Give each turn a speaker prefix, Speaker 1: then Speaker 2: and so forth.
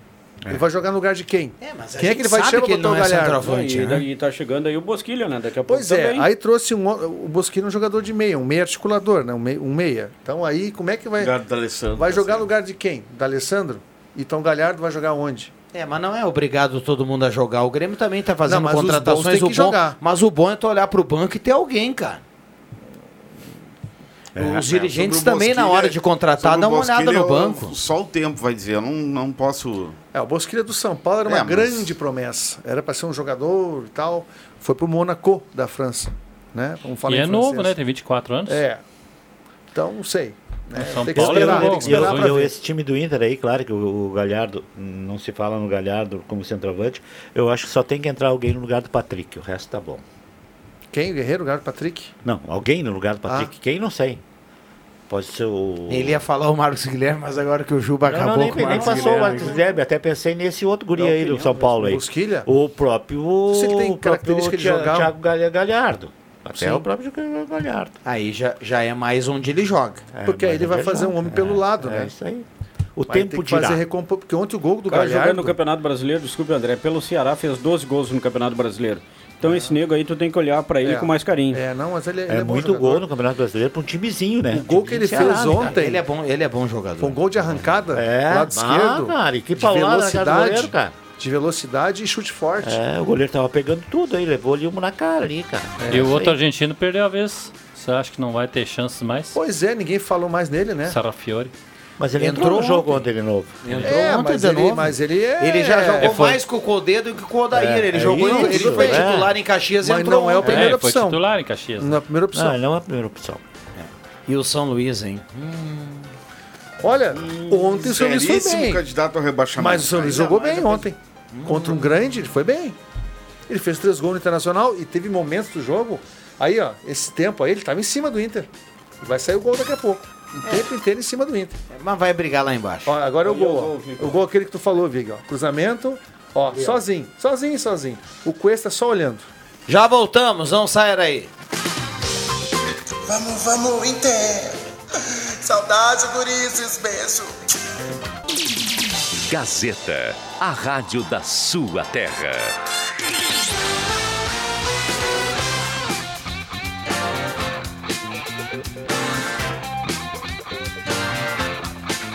Speaker 1: Ele vai jogar no lugar de quem?
Speaker 2: mas a
Speaker 1: quem é que
Speaker 2: gente
Speaker 1: ele vai
Speaker 2: sabe
Speaker 1: tirar
Speaker 2: que
Speaker 1: pra
Speaker 2: ele
Speaker 1: botar o
Speaker 2: não é
Speaker 1: Galhardo?
Speaker 2: centroavante,
Speaker 3: E daí tá chegando aí o Bosquilha, né? Daqui a pouco
Speaker 1: né? Pois é,
Speaker 3: também.
Speaker 1: aí trouxe um, o Bosquilha um jogador de meia, um meia articulador, né? um, meia, um meia. Então aí como é que vai.
Speaker 4: Lugar do D'Alessandro,
Speaker 1: vai jogar no lugar de quem? Da Alessandro? Então o Galhardo vai jogar onde?
Speaker 2: É, mas não é obrigado todo mundo a jogar. O Grêmio também tá
Speaker 1: Não,
Speaker 2: fazendo
Speaker 1: mas os bons
Speaker 2: contratações.
Speaker 1: têm
Speaker 2: o
Speaker 1: que
Speaker 2: bom-
Speaker 1: jogar.
Speaker 2: Mas o bom é tu olhar pro banco e ter alguém, cara. Os dirigentes
Speaker 4: Sobre o
Speaker 2: também, na
Speaker 4: Bosquilha-
Speaker 2: hora de contratar,
Speaker 4: sobre o
Speaker 2: dá uma olhada
Speaker 4: Bosquilha,
Speaker 2: no
Speaker 4: eu-
Speaker 2: banco.
Speaker 4: Só o tempo vai dizer, eu não, não posso.
Speaker 1: É, o Bosquilha do São Paulo era uma
Speaker 4: É, mas-
Speaker 1: grande promessa. Era para ser um jogador e tal. Foi pro Monaco da França. Né? Vamos falar
Speaker 5: E
Speaker 1: em
Speaker 5: é novo,
Speaker 1: francês.
Speaker 5: né? Tem 24 anos.
Speaker 1: É. Então, não sei. né?
Speaker 5: São
Speaker 1: Tem que
Speaker 5: Paulo é
Speaker 1: esperar,
Speaker 5: novo.
Speaker 1: tem que
Speaker 6: E eu-
Speaker 1: esperar pra
Speaker 6: eu-
Speaker 1: ver.
Speaker 6: esse time do Inter aí, claro que o, o Galhardo, hum, não se fala no Galhardo como centroavante, eu acho que só tem que entrar alguém no lugar do Patrick, o resto tá bom.
Speaker 1: Quem? O Guerreiro, o Galo Patrick?
Speaker 6: Não, alguém no
Speaker 1: Ah.
Speaker 6: lugar do Patrick, quem não sei. Pode ser o.
Speaker 2: Ele ia falar o Marcos Guilherme, mas agora que o Juba
Speaker 6: Não,
Speaker 2: acabou
Speaker 6: não, nem,
Speaker 2: com
Speaker 6: nem
Speaker 2: o Marcos
Speaker 6: passou o
Speaker 2: Guilherme. né?
Speaker 6: Marcos Guilherme, até pensei nesse outro guri
Speaker 2: Dá
Speaker 6: aí do
Speaker 2: opinião
Speaker 6: São Paulo aí.
Speaker 1: Bosquilha?
Speaker 6: O próprio.
Speaker 1: Se ele tem
Speaker 6: o próprio
Speaker 1: característica de
Speaker 6: Thi-
Speaker 1: jogar- um-
Speaker 6: Thiago Galha- Galhardo. Até
Speaker 1: Sim.
Speaker 6: o próprio Galhardo.
Speaker 2: Aí já, já é mais onde ele joga.
Speaker 6: É,
Speaker 1: Porque aí ele vai fazer um homem pelo lado, né?
Speaker 6: isso aí. é. O
Speaker 1: Vai
Speaker 6: tempo
Speaker 1: ter que fazer
Speaker 6: dirá.
Speaker 1: recompor, porque ontem o gol do
Speaker 3: O cara jogando no
Speaker 1: Galhardo...
Speaker 3: Campeonato Brasileiro, desculpe André, pelo Ceará fez 12 gols no Campeonato Brasileiro. Então esse nego aí tu tem que olhar pra ele
Speaker 1: É.
Speaker 3: com mais carinho.
Speaker 1: É, não, mas ele, ele
Speaker 6: É,
Speaker 1: bom
Speaker 6: muito
Speaker 1: jogador.
Speaker 6: gol no Campeonato Brasileiro para um timezinho, né?
Speaker 1: O gol que ele
Speaker 6: Timezinho do
Speaker 1: fez
Speaker 6: Ceará, né, cara?
Speaker 1: ontem-
Speaker 2: Ele é bom, ele é bom jogador.
Speaker 1: Foi um gol de arrancada,
Speaker 6: É,
Speaker 1: lado
Speaker 6: bah,
Speaker 1: esquerdo.
Speaker 6: cara, e que
Speaker 1: de
Speaker 6: paulada na cara do
Speaker 1: velocidade,
Speaker 6: goleiro, cara.
Speaker 1: De velocidade e chute forte.
Speaker 6: É, o goleiro tava pegando tudo aí, levou ali uma na cara ali, cara.
Speaker 5: E o
Speaker 6: Isso
Speaker 5: outro
Speaker 6: aí.
Speaker 5: argentino perdeu a vez. Você acha que não vai ter chances mais?
Speaker 1: Pois é, ninguém falou mais nele, né?
Speaker 5: Sarafiori.
Speaker 6: Mas ele entrou, no jogo ontem de novo.
Speaker 1: É, mas ele, mas ele é...
Speaker 2: Ele já
Speaker 1: é,
Speaker 2: jogou
Speaker 1: foi-
Speaker 2: mais com o Codedo do que com o Odair.
Speaker 6: É,
Speaker 2: ele
Speaker 6: é
Speaker 2: jogou,
Speaker 6: isso,
Speaker 2: ele foi
Speaker 6: é.
Speaker 2: titular em Caxias e
Speaker 1: Mas
Speaker 2: entrou
Speaker 1: não é o
Speaker 2: ontem.
Speaker 1: primeiro- Primeira
Speaker 5: é, foi
Speaker 1: opção.
Speaker 5: titular em Caxias.
Speaker 1: Na primeira opção.
Speaker 6: Não, ele não é a primeira opção.
Speaker 2: E o São Luís, hein?
Speaker 1: Olha, ontem o São Luís foi
Speaker 4: Seríssimo
Speaker 1: bem.
Speaker 4: candidato ao rebaixamento.
Speaker 1: Mas o São Luís
Speaker 4: Ainda
Speaker 1: jogou
Speaker 4: mais
Speaker 1: bem
Speaker 4: depois-
Speaker 1: ontem. Contra um grande, ele foi bem. Ele fez três gols no Internacional e teve momentos do jogo. Aí, ó, esse tempo aí, ele tava em cima do Inter. E Vai sair o gol daqui a pouco. O tempo inteiro em cima do Inter.
Speaker 2: Mas vai brigar lá embaixo.
Speaker 1: Ó, agora é o
Speaker 2: Aí é
Speaker 1: gol,
Speaker 2: o gol,
Speaker 1: ó.
Speaker 2: Vitor.
Speaker 1: O gol aquele que tu falou, Vig, ó. Cruzamento, ó, sozinho. Sozinho, sozinho. O Cuesta só olhando.
Speaker 2: Já voltamos, não saia daí.
Speaker 7: Vamos, vamos, Inter! Saudade, gurizes, beijo!
Speaker 8: Gazeta, a rádio da sua terra.